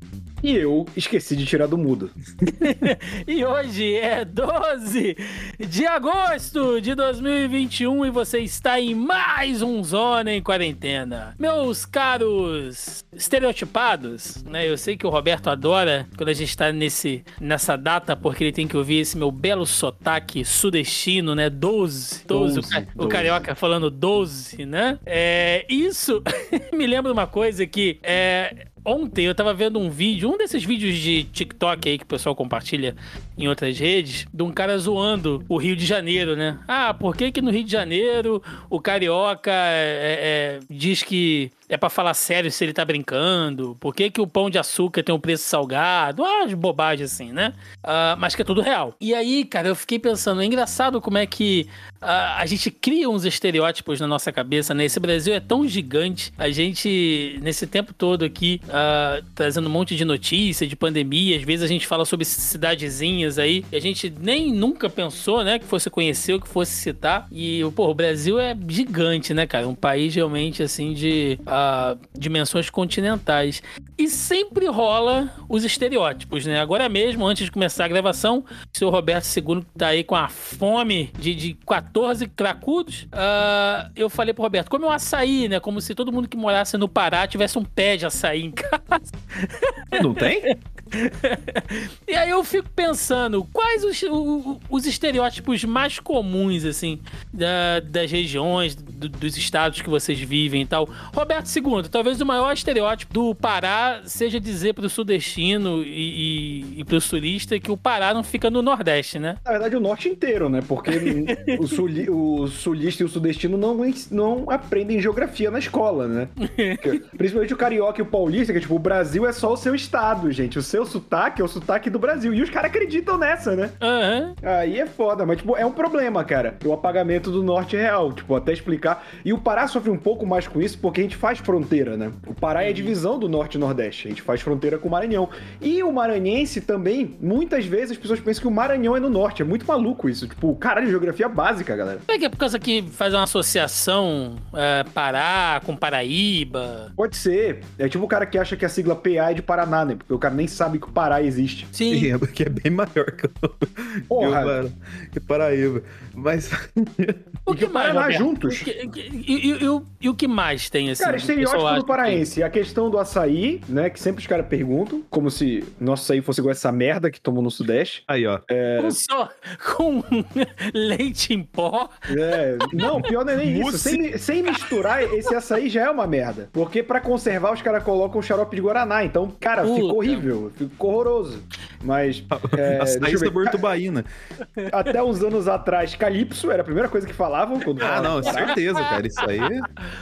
E eu esqueci de tirar do mudo. e hoje é 12 de agosto de 2021 e você está em mais um Zona em Quarentena. Meus caros estereotipados, né? Eu sei que o Roberto adora quando a gente está nesse, nessa data, porque ele tem que ouvir esse meu belo sotaque sudestino, né? 12. 12, 12, o, 12. o carioca falando 12, né? É, isso me lembra uma coisa que é, Ontem eu tava vendo um vídeo, um desses vídeos de TikTok aí que o pessoal compartilha em outras redes, de um cara zoando o Rio de Janeiro, né? Ah, por que que no Rio de Janeiro o carioca é, é, diz que é para falar sério se ele tá brincando? Por que, que o pão de açúcar tem um preço salgado? Ah, de bobagem assim, né? Uh, mas que é tudo real. E aí, cara, eu fiquei pensando, é engraçado como é que uh, a gente cria uns estereótipos na nossa cabeça, né? Esse Brasil é tão gigante, a gente, nesse tempo todo aqui, uh, trazendo um monte de notícia, de pandemia, às vezes a gente fala sobre cidadezinhas aí, e a gente nem nunca pensou, né, que fosse conhecer que fosse citar. E, pô, o Brasil é gigante, né, cara? Um país realmente, assim, de dimensões continentais. E sempre rola os estereótipos, né? Agora mesmo, antes de começar a gravação, o senhor Roberto II tá aí com a fome de, de 14 cracudos. Uh, eu falei pro Roberto, come um açaí, né? Como se todo mundo que morasse no Pará tivesse um pé de açaí em casa. Não tem? e aí eu fico pensando, quais os, os estereótipos mais comuns, assim, da, das regiões, do, dos estados que vocês vivem e tal. Roberto II, talvez o maior estereótipo do Pará seja dizer pro sudestino e, e, e pro sulista que o Pará não fica no Nordeste, né? Na verdade, o norte inteiro, né? Porque o, suli, o sulista e o sudestino não, não aprendem geografia na escola, né? Principalmente o carioca e o paulista, que tipo, o Brasil é só o seu estado, gente. O seu seu sotaque é o sotaque do Brasil. E os caras acreditam nessa, né? Uhum. Aí é foda, mas, tipo, é um problema, cara. O apagamento do norte é real, tipo, até explicar. E o Pará sofre um pouco mais com isso porque a gente faz fronteira, né? O Pará é a uhum. divisão do norte e nordeste. A gente faz fronteira com o Maranhão. E o maranhense também, muitas vezes as pessoas pensam que o Maranhão é no norte. É muito maluco isso. Tipo, caralho, geografia básica, galera. É que é por causa que faz uma associação é, Pará com Paraíba. Pode ser. É tipo o cara que acha que a sigla PA é de Paraná, né? Porque o cara nem sabe sabe que o Pará existe. Sim. É, que é bem maior que o, Porra. que o Paraíba. Mas. o que, que mais, Paraná juntos. E, e, e, e, o que mais tem assim? Cara, estereótipo do paraense. Que... A questão do açaí, né? Que sempre os caras perguntam, como se nosso açaí fosse igual essa merda que tomou no Sudeste. Aí, ó. É... Com, só, com leite em pó. É. Não, pior não é nem isso. Sem, sem misturar, esse açaí já é uma merda. Porque pra conservar, os caras colocam xarope de Guaraná. Então, cara, Puta. ficou horrível ficou horroroso. Mas. É, a saída da Bortubaína. Até uns anos atrás, Calypso era a primeira coisa que falavam quando Ah, não, certeza, cara. Isso aí.